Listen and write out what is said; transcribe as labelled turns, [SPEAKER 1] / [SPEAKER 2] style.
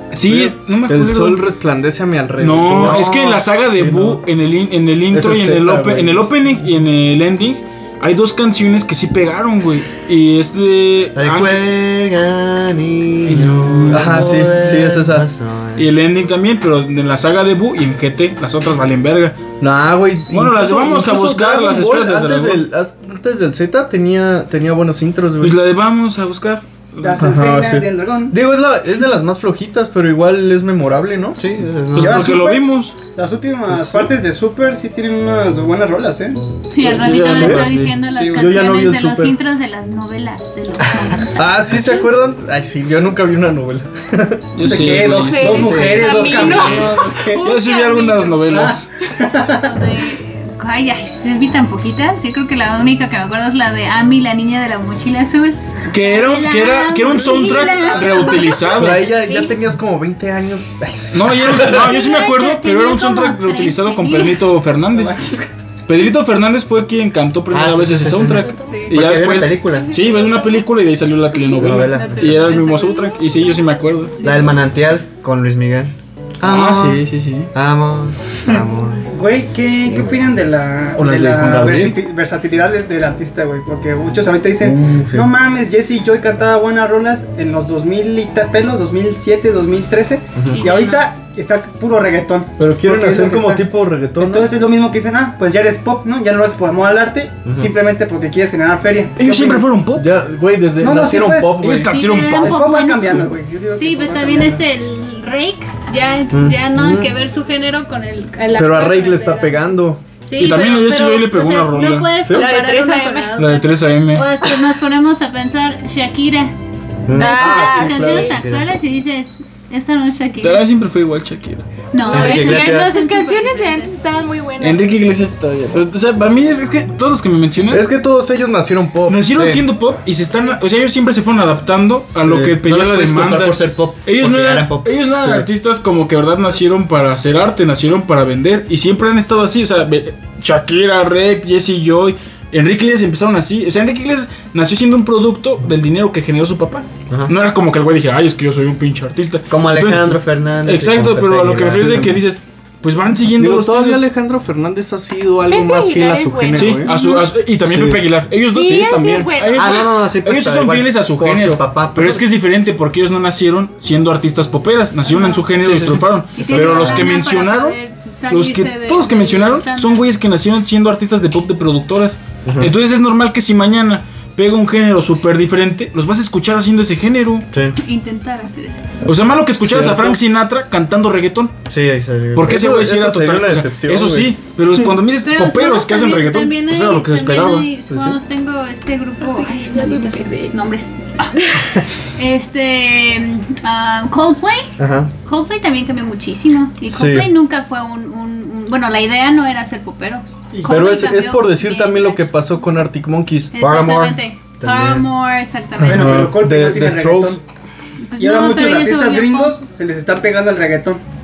[SPEAKER 1] Sí, no me acuerdo.
[SPEAKER 2] El sol resplandece a mi alrededor.
[SPEAKER 1] No, es que en la saga de
[SPEAKER 2] Sí,
[SPEAKER 1] Boo, en el, in- en el intro
[SPEAKER 2] Ese
[SPEAKER 1] y en
[SPEAKER 2] es
[SPEAKER 1] el,
[SPEAKER 2] Z,
[SPEAKER 1] ope-
[SPEAKER 2] güey.
[SPEAKER 1] en el opening y en el ending, hay dos canciones que sí pegaron, güey. Y es de.
[SPEAKER 3] La de
[SPEAKER 1] Ángel-
[SPEAKER 3] juegan y
[SPEAKER 1] no.
[SPEAKER 2] Ajá, sí, sí, es esa.
[SPEAKER 1] y el ending también, pero en la saga de Boo y en GT, las otras valen verga.
[SPEAKER 2] Nah, Ah, güey.
[SPEAKER 1] Bueno, las
[SPEAKER 2] incluso-
[SPEAKER 1] vamos a
[SPEAKER 2] incluso
[SPEAKER 1] buscar,
[SPEAKER 2] Dragon
[SPEAKER 1] las
[SPEAKER 2] Ball,
[SPEAKER 1] esferas de
[SPEAKER 2] antes,
[SPEAKER 1] Dragon
[SPEAKER 2] del, as- antes del Z tenía, tenía buenos intros, güey.
[SPEAKER 1] Pues la de vamos a buscar.
[SPEAKER 4] Las
[SPEAKER 2] Ajá,
[SPEAKER 4] esferas
[SPEAKER 2] sí.
[SPEAKER 4] del dragón.
[SPEAKER 2] Digo, es, la- es de las más flojitas, pero igual es memorable, ¿no?
[SPEAKER 3] Sí, esa es, no.
[SPEAKER 1] Pues
[SPEAKER 4] Ya,
[SPEAKER 1] porque lo
[SPEAKER 4] súper.
[SPEAKER 1] vimos.
[SPEAKER 4] Las últimas
[SPEAKER 2] Pues
[SPEAKER 4] partes de Super sí tienen unas buenas rolas, ¿eh?
[SPEAKER 5] Y al ratito
[SPEAKER 1] Yo ya
[SPEAKER 5] le
[SPEAKER 1] no
[SPEAKER 5] está
[SPEAKER 1] vi.
[SPEAKER 5] diciendo las
[SPEAKER 4] Sí, yo
[SPEAKER 2] ya no vi
[SPEAKER 5] canciones
[SPEAKER 2] el
[SPEAKER 5] de los
[SPEAKER 2] súper.
[SPEAKER 5] intros de las novelas. De los
[SPEAKER 2] Ah, ¿sí se acuerdan? Ay, sí, yo nunca vi una novela.
[SPEAKER 1] Yo
[SPEAKER 4] sé
[SPEAKER 1] sí,
[SPEAKER 4] qué, dos,
[SPEAKER 1] güey.
[SPEAKER 4] dos mujeres, dos
[SPEAKER 6] Camino.
[SPEAKER 4] caminos. ¿qué?
[SPEAKER 1] Yo sí vi algunas novelas.
[SPEAKER 5] de- Ay, ay, sí, vi tan poquitas. Yo creo que la única que me acuerdo es la de Ami, la niña de la mochila azul.
[SPEAKER 1] Que era, un- que era, que era un soundtrack
[SPEAKER 5] Novelas.
[SPEAKER 1] reutilizado.
[SPEAKER 2] Pero ahí ya, ya tenías como 20 años. Ay, sí.
[SPEAKER 1] No, y era un- no, yo sí me acuerdo,
[SPEAKER 5] Tenía
[SPEAKER 1] pero era un
[SPEAKER 5] como
[SPEAKER 1] soundtrack
[SPEAKER 5] tres
[SPEAKER 1] reutilizado con
[SPEAKER 5] mil.
[SPEAKER 1] Pedrito Fernández. Pedrito Fernández fue quien cantó primera
[SPEAKER 3] Ah, sí,
[SPEAKER 1] vez
[SPEAKER 3] sí,
[SPEAKER 1] ese
[SPEAKER 3] sí, sí.
[SPEAKER 1] soundtrack. Y
[SPEAKER 3] Porque
[SPEAKER 1] ya
[SPEAKER 3] había una
[SPEAKER 1] después.
[SPEAKER 3] película.
[SPEAKER 1] Sí, ves una película y de ahí salió la telenovela.
[SPEAKER 3] Telenovela.
[SPEAKER 1] Y era el mismo soundtrack. Y sí, yo sí me acuerdo.
[SPEAKER 3] La del manantial con Luis Miguel.
[SPEAKER 1] Ah,
[SPEAKER 3] Amor,
[SPEAKER 1] sí, sí, sí.
[SPEAKER 3] Amor, amor.
[SPEAKER 4] Güey, ¿qué, ¿qué opinan de la,
[SPEAKER 2] O
[SPEAKER 4] de
[SPEAKER 2] las de Juan
[SPEAKER 4] la
[SPEAKER 2] Gabriel.
[SPEAKER 4] versati- versatilidad del, del artista, güey? Porque muchos ahorita dicen,
[SPEAKER 2] Uh, sí.
[SPEAKER 4] no mames, Jesse Joy cantaba buenas rolas en los 2000 y ta- pelos, 2007, 2013, y ahorita está puro reggaetón.
[SPEAKER 2] Pero quieren
[SPEAKER 4] Porque es lo
[SPEAKER 2] hacer
[SPEAKER 4] que
[SPEAKER 2] como
[SPEAKER 4] está.
[SPEAKER 2] tipo reggaetón. ¿no?
[SPEAKER 4] Entonces es lo mismo que dicen, ah, pues ya eres pop, ¿no? Ya no lo haces por amor al arte, simplemente porque quieres generar feria. ¿Qué
[SPEAKER 1] Ellos siempre
[SPEAKER 4] opinan?
[SPEAKER 1] fueron pop.
[SPEAKER 2] Ya, güey, desde
[SPEAKER 4] No, no,
[SPEAKER 2] nacieron
[SPEAKER 4] sí, pues,
[SPEAKER 2] pop, güey.
[SPEAKER 1] ellos
[SPEAKER 5] Sí,
[SPEAKER 1] hicieron
[SPEAKER 5] pero
[SPEAKER 1] pop.
[SPEAKER 5] eran
[SPEAKER 4] El
[SPEAKER 5] pop
[SPEAKER 4] pop va
[SPEAKER 5] buenos.
[SPEAKER 4] cambiando, güey. Yo digo que
[SPEAKER 5] Sí,
[SPEAKER 4] el
[SPEAKER 5] pues
[SPEAKER 4] pop va
[SPEAKER 5] también
[SPEAKER 4] cambiando.
[SPEAKER 5] este el Rake, ya, ya no hay que ver su género con el. el
[SPEAKER 2] Pero a
[SPEAKER 5] actual,
[SPEAKER 2] Rake
[SPEAKER 5] con
[SPEAKER 2] le
[SPEAKER 5] el
[SPEAKER 2] está
[SPEAKER 5] de-
[SPEAKER 2] pegando.
[SPEAKER 5] Sí,
[SPEAKER 1] Y también a Jesse Joy le pegó
[SPEAKER 5] o sea,
[SPEAKER 1] una rola.
[SPEAKER 5] No puedes
[SPEAKER 2] ¿Sí?
[SPEAKER 6] La de
[SPEAKER 5] comparar
[SPEAKER 6] 3
[SPEAKER 5] una
[SPEAKER 6] AM.
[SPEAKER 5] con la
[SPEAKER 1] La de
[SPEAKER 5] otra.
[SPEAKER 1] 3
[SPEAKER 5] O
[SPEAKER 1] AM.
[SPEAKER 5] hasta nos ponemos a pensar Shakira.
[SPEAKER 3] Ah,
[SPEAKER 5] las
[SPEAKER 3] sí,
[SPEAKER 5] canciones
[SPEAKER 3] claro.
[SPEAKER 5] actuales y dices, esta no es Shakira.
[SPEAKER 1] Tara siempre fue igual Shakira.
[SPEAKER 5] No,
[SPEAKER 3] Enrique
[SPEAKER 5] es-
[SPEAKER 3] Iglesias.
[SPEAKER 5] las
[SPEAKER 6] Las
[SPEAKER 5] dos
[SPEAKER 6] sus
[SPEAKER 5] son
[SPEAKER 6] canciones de
[SPEAKER 5] súper
[SPEAKER 6] antes estaban muy buenas.
[SPEAKER 1] Enrique Iglesias está allá. Pero, o sea, para mí es, es que todos los que me mencionan.
[SPEAKER 2] Es que todos ellos nacieron pop.
[SPEAKER 1] Nacieron
[SPEAKER 2] Sí.
[SPEAKER 1] siendo pop y se están. O sea, ellos siempre se fueron adaptando a lo que
[SPEAKER 3] No
[SPEAKER 1] pedía
[SPEAKER 3] los
[SPEAKER 1] la
[SPEAKER 3] puedes culpar
[SPEAKER 1] demanda.
[SPEAKER 3] por ser pop.
[SPEAKER 1] Ellos no
[SPEAKER 3] porque
[SPEAKER 1] eran,
[SPEAKER 3] era pop.
[SPEAKER 1] ellos no eran
[SPEAKER 3] Sí.
[SPEAKER 1] artistas como que verdad nacieron para hacer arte, nacieron para vender y siempre han estado así, o sea, ve- Shakira, Rec, Jesse Joy, Enrique Iglesias empezaron así, o sea, Enrique Iglesias nació siendo un producto del dinero que generó su papá.
[SPEAKER 3] Ajá.
[SPEAKER 1] No era como que el güey dije, "Ay, es que yo soy un pinche artista."
[SPEAKER 3] Como
[SPEAKER 1] Entonces,
[SPEAKER 3] Alejandro Fernández. y
[SPEAKER 1] Exacto,
[SPEAKER 3] como
[SPEAKER 1] pero
[SPEAKER 3] Pepe
[SPEAKER 1] a lo que me
[SPEAKER 3] Aguilar.
[SPEAKER 1] refiero es de que dices, pues van siguiendo
[SPEAKER 2] Digo,
[SPEAKER 1] los
[SPEAKER 2] todavía
[SPEAKER 1] trazos.
[SPEAKER 2] Alejandro Fernández ha sido algo
[SPEAKER 6] Pepe
[SPEAKER 2] más fiel a
[SPEAKER 6] Aguilar
[SPEAKER 2] su
[SPEAKER 6] es bueno.
[SPEAKER 2] género,
[SPEAKER 1] Sí,
[SPEAKER 2] ¿eh?
[SPEAKER 1] a su, a su- y también
[SPEAKER 2] Sí.
[SPEAKER 1] Pepe Aguilar. Ellos dos
[SPEAKER 6] Sí, él sí es
[SPEAKER 1] también.
[SPEAKER 6] bueno.
[SPEAKER 1] Ellos,
[SPEAKER 3] Ah, no, no, sí, pues,
[SPEAKER 1] ellos sí
[SPEAKER 3] pero
[SPEAKER 1] son
[SPEAKER 3] igual,
[SPEAKER 1] fieles a su
[SPEAKER 3] por su
[SPEAKER 1] género.
[SPEAKER 3] papá, pues.
[SPEAKER 1] pero
[SPEAKER 3] por-
[SPEAKER 1] es que es diferente porque ellos no nacieron siendo artistas poperas. Nacieron en su género y triunfaron.
[SPEAKER 5] Y tiene
[SPEAKER 1] Pero
[SPEAKER 5] la
[SPEAKER 1] los que
[SPEAKER 5] lana para
[SPEAKER 1] mencionaron,
[SPEAKER 5] poder
[SPEAKER 1] los
[SPEAKER 5] salirse
[SPEAKER 1] que,
[SPEAKER 5] de-
[SPEAKER 1] todos los que
[SPEAKER 5] del
[SPEAKER 1] mencionaron
[SPEAKER 5] estándar.
[SPEAKER 1] son güeyes que nacieron siendo artistas de pop de productoras. Entonces es normal que si mañana pega un género súper diferente, los vas a escuchar haciendo ese género.
[SPEAKER 3] Sí,
[SPEAKER 5] Intentar hacer eso.
[SPEAKER 1] O sea, malo que escucharas a
[SPEAKER 2] Cierto.
[SPEAKER 1] Frank Sinatra cantando reggaetón.
[SPEAKER 3] sí, ahí salió.
[SPEAKER 1] Porque ese
[SPEAKER 2] Eso-
[SPEAKER 1] güey sí
[SPEAKER 2] eso
[SPEAKER 1] era
[SPEAKER 2] sería
[SPEAKER 1] total.
[SPEAKER 2] una
[SPEAKER 1] o sea,
[SPEAKER 2] decepción,
[SPEAKER 1] eso
[SPEAKER 2] güey.
[SPEAKER 1] sí, pero cuando me dices
[SPEAKER 5] Pero
[SPEAKER 1] poperos
[SPEAKER 5] supongo
[SPEAKER 1] que hacen
[SPEAKER 5] también-
[SPEAKER 1] reggaetón,
[SPEAKER 5] también
[SPEAKER 1] pues
[SPEAKER 5] hay-
[SPEAKER 1] era lo que se
[SPEAKER 5] también
[SPEAKER 1] esperaba. pues,
[SPEAKER 5] hay- supongamos, tengo este grupo. Ay, ya me olvidé nombres. Este. ah, Coldplay.
[SPEAKER 3] Ajá.
[SPEAKER 5] Coldplay también cambió muchísimo. Y Coldplay nunca fue un, un- un- Bueno, la idea no era ser popero.
[SPEAKER 2] Pero es, es por decir también lo que pasó con Arctic Monkeys.
[SPEAKER 5] Exactamente.
[SPEAKER 3] Paramore.
[SPEAKER 5] Paramore, exactamente.
[SPEAKER 4] Bueno, pero
[SPEAKER 2] Ah,
[SPEAKER 4] Coldplay
[SPEAKER 2] de-
[SPEAKER 4] no tiene
[SPEAKER 2] de Strokes.
[SPEAKER 4] reggaetón.
[SPEAKER 5] este- Pues
[SPEAKER 4] Y ahora
[SPEAKER 5] no,
[SPEAKER 4] muchos
[SPEAKER 5] pero ella se
[SPEAKER 4] artistas
[SPEAKER 5] volvió
[SPEAKER 4] gringos
[SPEAKER 5] pop.
[SPEAKER 4] se les están pegando al reggaetón.